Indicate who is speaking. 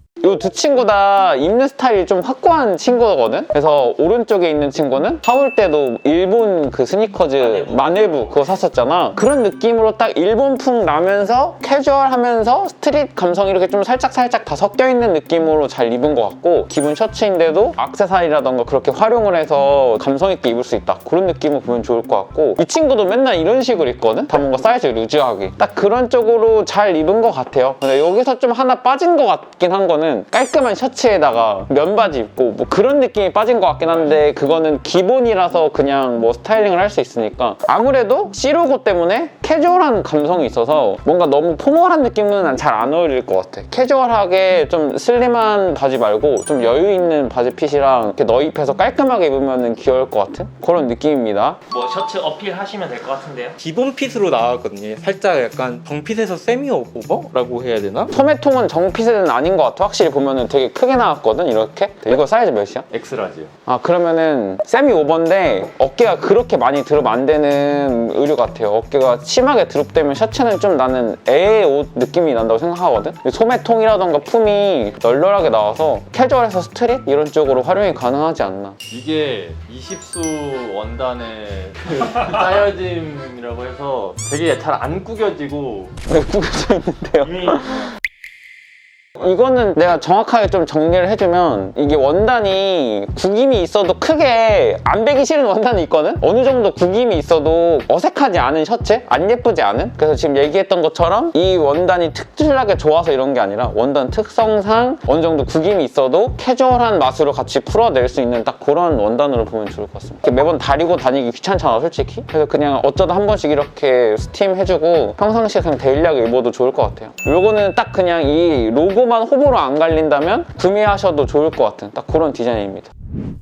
Speaker 1: 이 두 친구 다 입는 스타일이 좀 확고한 친구거든? 그래서 오른쪽에 있는 친구는 사올 때도 일본 그 스니커즈 마네부 그거 샀었잖아. 그런 느낌으로 딱 일본풍 나면서 캐주얼하면서 스트릿 감성 이렇게 좀 살짝살짝 다 섞여 있는 느낌으로 잘 입은 것 같고 기본 셔츠인데도 악세사리라던가 그렇게 활용을 해서 감성 있게 입을 수 있다. 그런 느낌을 보면 좋을 것 같고 이 친구도 맨날 이런 식으로 입거든? 다 뭔가 사이즈 루즈하게. 딱 그런 쪽으로 잘 입은 것 같아요. 근데 여기서 좀 하나 빠진 것 같긴 한 거는 깔끔한 셔츠에다가 면바지 입고 뭐 그런 느낌이 빠진 것 같긴 한데 그거는 기본이라서 그냥 뭐 스타일링을 할 수 있으니까 아무래도 C로고 때문에 캐주얼한 감성이 있어서 뭔가 너무 포멀한 느낌은 잘 안 어울릴 것 같아. 캐주얼하게 좀 슬림한 바지 말고 좀 여유 있는 바지 핏이랑 이렇게 너입해서 깔끔하게 입으면 귀여울 것 같은 그런 느낌입니다.
Speaker 2: 뭐 셔츠 어필 하시면 될 것 같은데요.
Speaker 3: 기본 핏으로 나왔거든요. 살짝 약간 정핏에서 세미 오버라고 해야 되나?
Speaker 1: 소매통은 정핏은 아닌 것 같아. 확실히 보면은 되게 크게 나왔거든, 이렇게. 이거 사이즈 몇이야?
Speaker 4: 엑스라지요.
Speaker 1: 아, 그러면은 세미 오버인데 어깨가 그렇게 많이 드롭 안 되는 의류 같아요. 어깨가 심하게 드롭되면 셔츠는 좀 나는 애의 옷 느낌이 난다고 생각하거든? 소매통이라던가 품이 널널하게 나와서 캐주얼에서 스트릿? 이런 쪽으로 활용이 가능하지 않나.
Speaker 4: 이게 20수 원단의 짜여짐이라고 해서 되게 잘 안 구겨지고
Speaker 1: 왜 구겨져 있는데요? 이 거는 내가 정확하게 좀 정리를 해주면 이게 원단이 구김이 있어도 크게 안 베기 싫은 원단이 있거든? 어느 정도 구김이 있어도 어색하지 않은 셔츠? 안 예쁘지 않은? 그래서 지금 얘기했던 것처럼 이 원단이 특출나게 좋아서 이런 게 아니라 원단 특성상 어느 정도 구김이 있어도 캐주얼한 맛으로 같이 풀어낼 수 있는 딱 그런 원단으로 보면 좋을 것 같습니다. 매번 다리고 다니기 귀찮잖아 솔직히. 그래서 그냥 어쩌다 한 번씩 이렇게 스팀 해주고 평상시에 그냥 데일리하게 입어도 좋을 것 같아요. 요거는 딱 그냥 이 로고 만 호불호 안 갈린다면 구매하셔도 좋을 것 같은 딱 그런 디자인입니다.